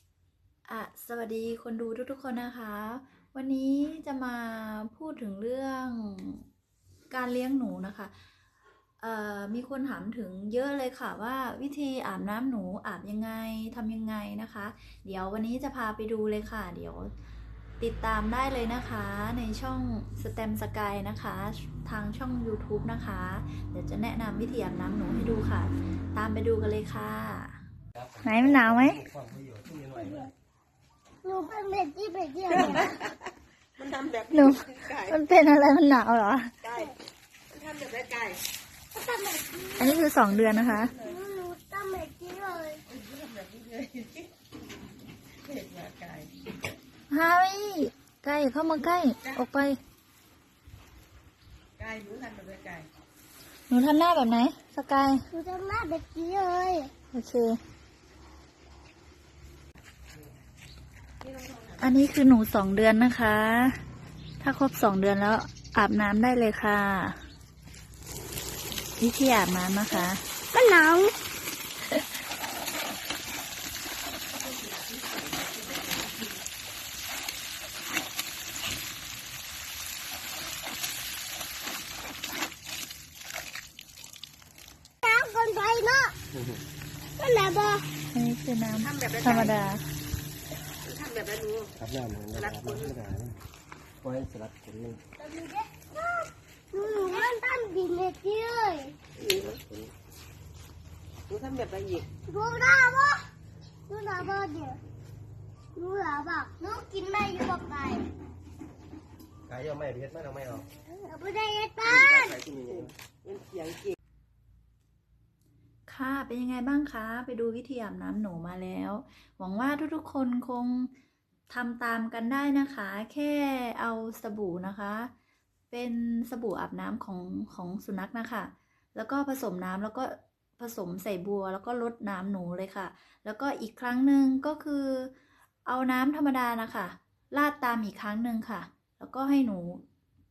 อะ สวัสดีคนดูทุกๆคนนะคะ วันนี้จะมาพูดถึงเรื่องการเลี้ยงหนูนะคะเอ่อมีคนถามถึงเยอะเลยค่ะว่าวิธีอาบน้ำหนูอาบยังไงทำยังไงนะคะ เดี๋ยววันนี้จะพาไปดูเลยค่ะ เดี๋ยวติดตามได้เลยนะคะในช่องสเต็มสกายนะคะ ทางช่อง YouTube นะคะ เดี๋ยวจะแนะนำวิธีอาบน้ำหนูให้ดูค่ะ ตามไปดูกันเลยค่ะ ไหนมันหนาวไหมหนูเป็นเด็กที่ไปเที่ยวเนี่ยมันทำแบบหนูไก่มันเป็นอะไรมันหนาวเหรอไก่มันทำแบบไก่ก็ทำแบบนี้อันนี้คือสองเดือนนะคะหนูหนูทำแบบนี้เลยทำแบบนี้เลยเห็ดแบบไก่ฮายใกล้เข้ามาใกล้ออกไปไก่หนูทำแบบไก่หนูทำหน้าแบบไหนสกายหนูทำหน้าแบบนี้เลยโอเค อันนี้คือหนูสองเดือนนะคะ ถ้าครบสองเดือนแล้วอาบน้ำได้เลยค่ะ วิธีอาบน้ำนะคะ ก็หนาวน้ำคนไทยเนาะก็แหละบ่อันนี้คือน้ทำแบบำธรไก่รมดา ทำแบบแบบหนูครับน้ำมันนะครับน้ำไม่ได้นะไว้สลัดขนลงหนูหนูมันทำดีแบบนี้เลยหนูทำแบบอะไรอีกดูได้บ่ดูได้บ่เดี๋ยวดูได้บ่หนูกินได้อยู่บ่ไก่กายเอาไม่เรียดไม่เอาไม่เอาเอาไปได้ยังไง ใส่ที่นี่ เป็นเสียงเก่ง ค่ะ เป็นยังไงบ้างคะ ไปดูวิธีอาบน้ำหนูมาแล้ว หวังว่าทุกๆคนคงทำตามกันได้นะคะ แค่เอาสบู่นะคะ เป็นสบู่อาบน้ำของของสุนัขนะคะ แล้วก็ผสมน้ำแล้วก็ผสมใส่บัว แล้วก็ลดน้ำหนูเลยค่ะ แล้วก็อีกครั้งหนึ่งก็คือ เอาน้ำธรรมดานะคะราดตามอีกครั้งหนึ่งค่ะ แล้วก็ให้หนู